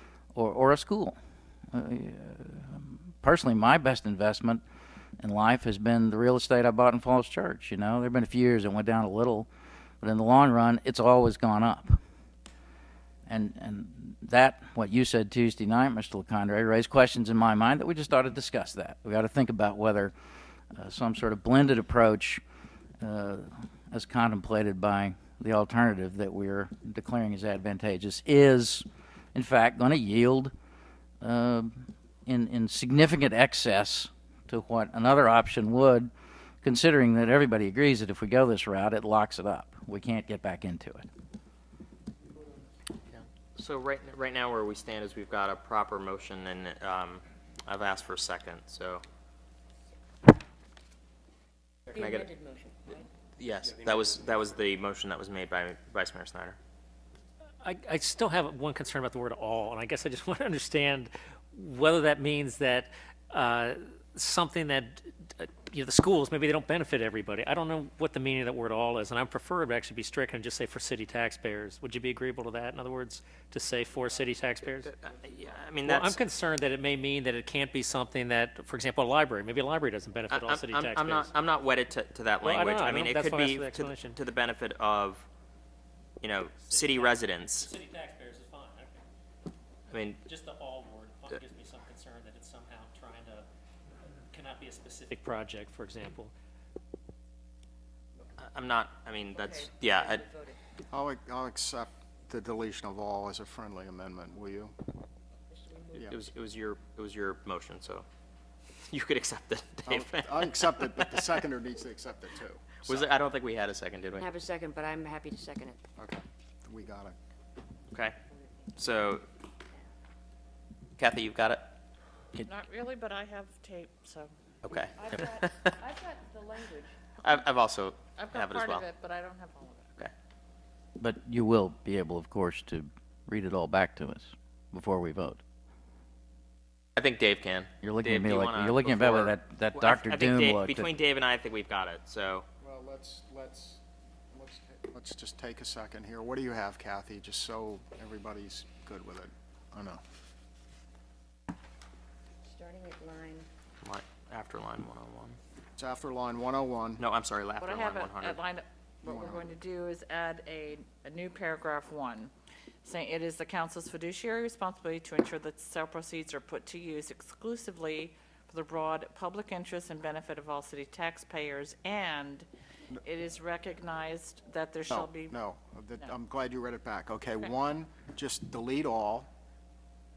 or, or a school. Uh, personally, my best investment in life has been the real estate I bought in Falls Church. You know, there have been a few years that went down a little, but in the long run, it's always gone up. And, and that, what you said Tuesday night, Mr. LeCondre, raised questions in my mind that we just ought to discuss that. We ought to think about whether uh, some sort of blended approach, uh, as contemplated by the alternative that we're declaring as advantageous, is in fact going to yield uh, in, in significant excess to what another option would, considering that everybody agrees that if we go this route, it locks it up. We can't get back into it. So right, right now where we stand is we've got a proper motion and um, I've asked for a second, so. The Can I get it? amended motion, right? Yes, that was, that was the motion that was made by Vice Mayor Snyder. I, I still have one concern about the word all, and I guess I just want to understand whether that means that uh, something that, uh, you know, the schools, maybe they don't benefit everybody. I don't know what the meaning of that word all is, and I prefer it actually be strict and just say for city taxpayers. Would you be agreeable to that? In other words, to say for city taxpayers? Yeah, I mean, Well, I'm that's. concerned that it may mean that it can't be something that, for example, a library, maybe a library doesn't I- benefit all I'm, city I'm- I'm not, taxpayers. I'm not wedded to, to that Well, I don't language. know, I I mean, don't- it that's could why I asked be to, for the the- explanation. to the benefit of, you know, city residents. City taxpayers is fine, I mean, just the all word Uh, gives me some concern that it's somehow trying to, cannot be a specific project, for example. I- I'm not, I mean, that's, yeah, I- We voted. I'll, ac- I'll accept the deletion of all as a friendly amendment, will you? Yeah. it was, it was your, it was your motion, so you could accept it, I'll- Dave. I accept it, but the seconder needs to accept it too. Was it, I don't think we had a second, did we? I have a second, but I'm happy to second it. Okay, we got it. Okay, so Kathy, you've got it? Not really, but I have tape, so. Okay. I've got, I've got the language. I've, I've also I've have got it as part well. of it, but I don't have all of Okay, But you will be able, of course, to read it all back to us before we vote. I think Dave can. You're looking Dave, at me do you like- wanna- you're looking at me like before- that- that Well, I- Dr. I think Doom Dave- looked at- Between Dave and I, I think we've got it, so, Well, let's, let's, let's, ta- let's just take a second here. What do you have, Kathy, just so everybody's good with it? I know. Starting at line, li- after line 101. It's after line 101. No, I'm sorry, it. What after I line have at- 100. at line, what we're going to do is add a, a new paragraph one, saying it is the council's fiduciary responsibility to ensure that sale proceeds are put to use exclusively for the broad public interest and benefit of all city taxpayers, and it is recognized that there shall No, be. no, that- I'm glad you read it back. Okay, one, just delete all,